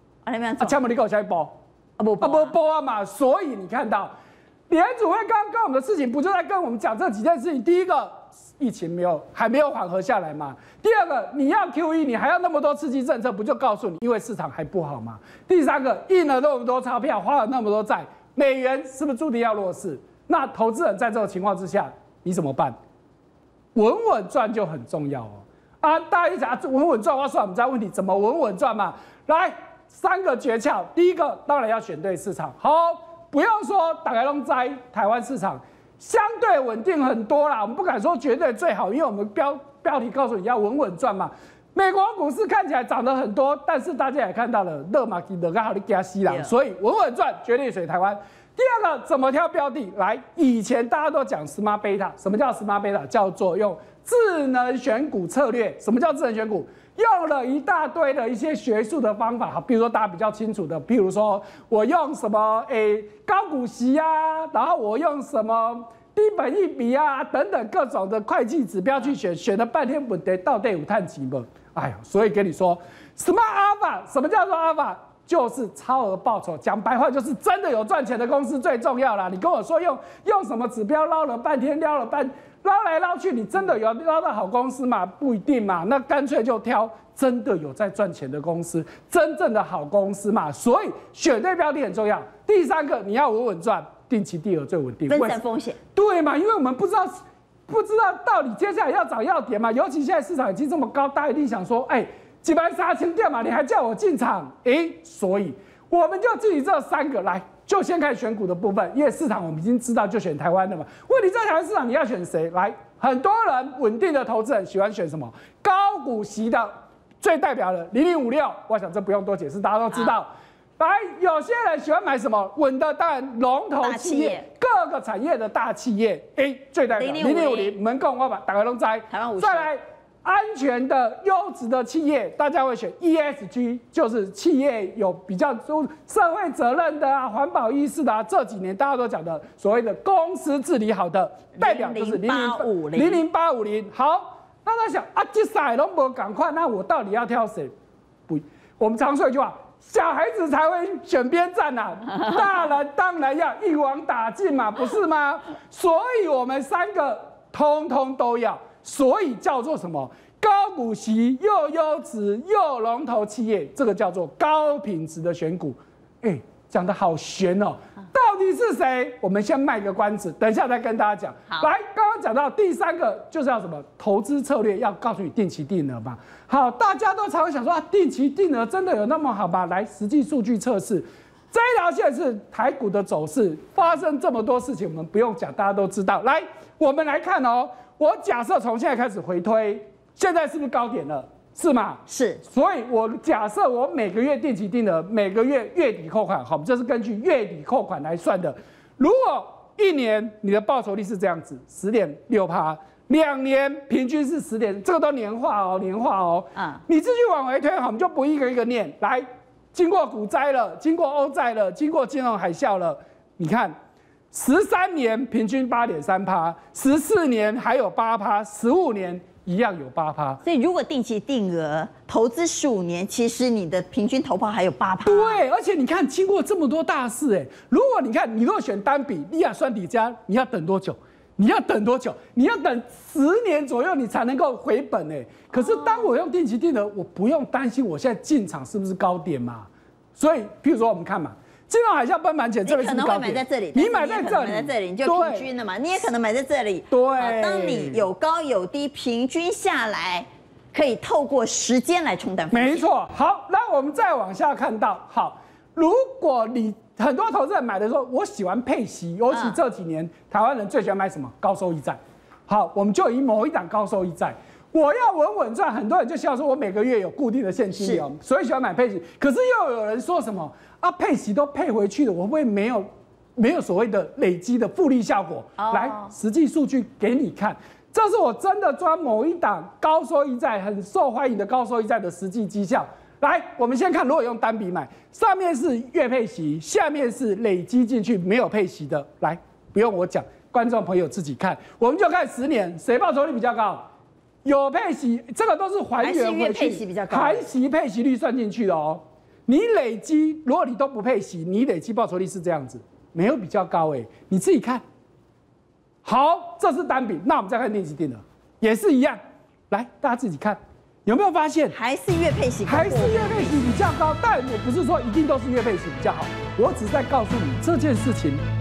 啊，千万你给我下一波，啊不啊不不啊嘛，所以你看到联储会刚刚跟我们的事情，不就在跟我们讲这几件事情？第一个，疫情没有还没有缓和下来嘛？第二个，你要 Q E，你还要那么多刺激政策，不就告诉你，因为市场还不好嘛？第三个，印了那么多钞票，花了那么多债，美元是不是注定要弱势？那投资人在这种情况之下，你怎么办？稳稳赚就很重要哦。啊，大家一讲稳稳赚，我说我们在问题怎么稳稳赚嘛？来。三个诀窍，第一个当然要选对市场。好，不用说打开龙在台湾市场相对稳定很多啦。我们不敢说绝对最好，因为我们标标题告诉你要稳稳赚嘛。美国股市看起来涨得很多，但是大家也看到了，热马基德刚好的加西朗，所以稳稳赚绝对选台湾。第二个怎么挑标的？来，以前大家都讲 smart beta，什么叫 smart beta？叫做用智能选股策略。什么叫智能选股？用了一大堆的一些学术的方法，比如说大家比较清楚的，比如说我用什么诶高股息啊，然后我用什么低本益比啊等等各种的会计指标去选，选了半天不得到底有探几不？哎呀，所以跟你说什么 alpha？什么叫做 alpha？就是超额报酬，讲白话就是真的有赚钱的公司最重要了。你跟我说用用什么指标捞了半天，撩了半。捞来捞去，你真的有捞到好公司吗？不一定嘛。那干脆就挑真的有在赚钱的公司，真正的好公司嘛。所以选对标的很重要。第三个，你要稳稳赚，定期定额最稳定，分散风险。对嘛？因为我们不知道不知道到底接下来要涨要跌嘛。尤其现在市场已经这么高，大家一定想说，哎，几百杀青掉嘛，你还叫我进场？哎，所以我们就基于这三个来。就先开始选股的部分，因为市场我们已经知道就选台湾的嘛。问题在台湾市场，你要选谁？来，很多人稳定的投资人喜欢选什么？高股息的，最代表的零零五六，我想这不用多解释，大家都知道。来，有些人喜欢买什么？稳的，当然龙头企业，各个产业的大企业。A，最代表零零五零，门控我把打开龙仔，台湾五再来。安全的优质的企业，大家会选 ESG，就是企业有比较注社会责任的啊，环保意识的啊。这几年大家都讲的所谓的公司治理好的代表就是零零五零零零八五零。好，那他想啊，这赛龙博赶快，那我到底要挑谁？不，我们常说一句话，小孩子才会选边站呐，大人当然要一网打尽嘛，不是吗？所以我们三个通通都要。所以叫做什么？高股息又优质又龙头企业，这个叫做高品质的选股。哎，讲的好悬哦，到底是谁？我们先卖个关子，等一下再跟大家讲。好来，刚刚讲到第三个就是要什么投资策略，要告诉你定期定额嘛。好，大家都常常想说啊，定期定额真的有那么好吗？来，实际数据测试，这一条线是台股的走势，发生这么多事情，我们不用讲，大家都知道。来，我们来看哦，我假设从现在开始回推，现在是不是高点了？是吗？是所以，我假设我每个月定期定额，每个月月底扣款，好，这是根据月底扣款来算的。如果一年你的报酬率是这样子，十点六趴，两年平均是十点，这个都年化哦，年化哦。嗯你继续往回推，好，我们就不一个一个念。来，经过股灾了，经过欧债了，经过金融海啸了，你看，十三年平均八点三趴，十四年还有八趴，十五年一样有八趴。所以如果定期定额投资十五年，其实你的平均投报还有八趴。对，而且你看，经过这么多大事，哎，如果你看，你如果选单笔利亚酸底加，你要等多久？你要等多久？你要等十年左右，你才能够回本哎。可是当我用定期定额，我不用担心我现在进场是不是高点嘛。所以，譬如说我们看嘛，金融海啸崩盘前这边你可能会？买在这里，你买在这里，能买在这里，你就平均了嘛。你也可能买在这里。对好当你有高有低，平均下来，可以透过时间来冲淡。没错，好，那我们再往下看到，好，如果你很多投资人买的时候，我喜欢配息，尤其嗯这几年、台湾人最喜欢买什么高收益债。好，我们就以某一档高收益债，我要稳稳赚，很多人就希望说我每个月有固定的现金流，所以喜欢买配息。可是又有人说什么啊，配息都配回去了，我会不会没有没有所谓的累积的复利效果？哦来，实际数据给你看。这是我真的抓某一档高收益债很受欢迎的高收益债的实际绩效。来，我们先看，如果用单笔买，上面是月配息，下面是累积进去没有配息的。来，不用我讲，观众朋友自己看，我们就看十年谁报酬率比较高。有配息，这个都是还原回去，配息比较高还息配息率算进去的哦。你累积，如果你都不配息，你累积报酬率是这样子，没有比较高哎，你自己看。好，这是单笔，那我们再看定期定额，也是一样。来，大家自己看，有没有发现？还是月配息还是月配息比较高，但我不是说一定都是月配息比较好，我只是在告诉你这件事情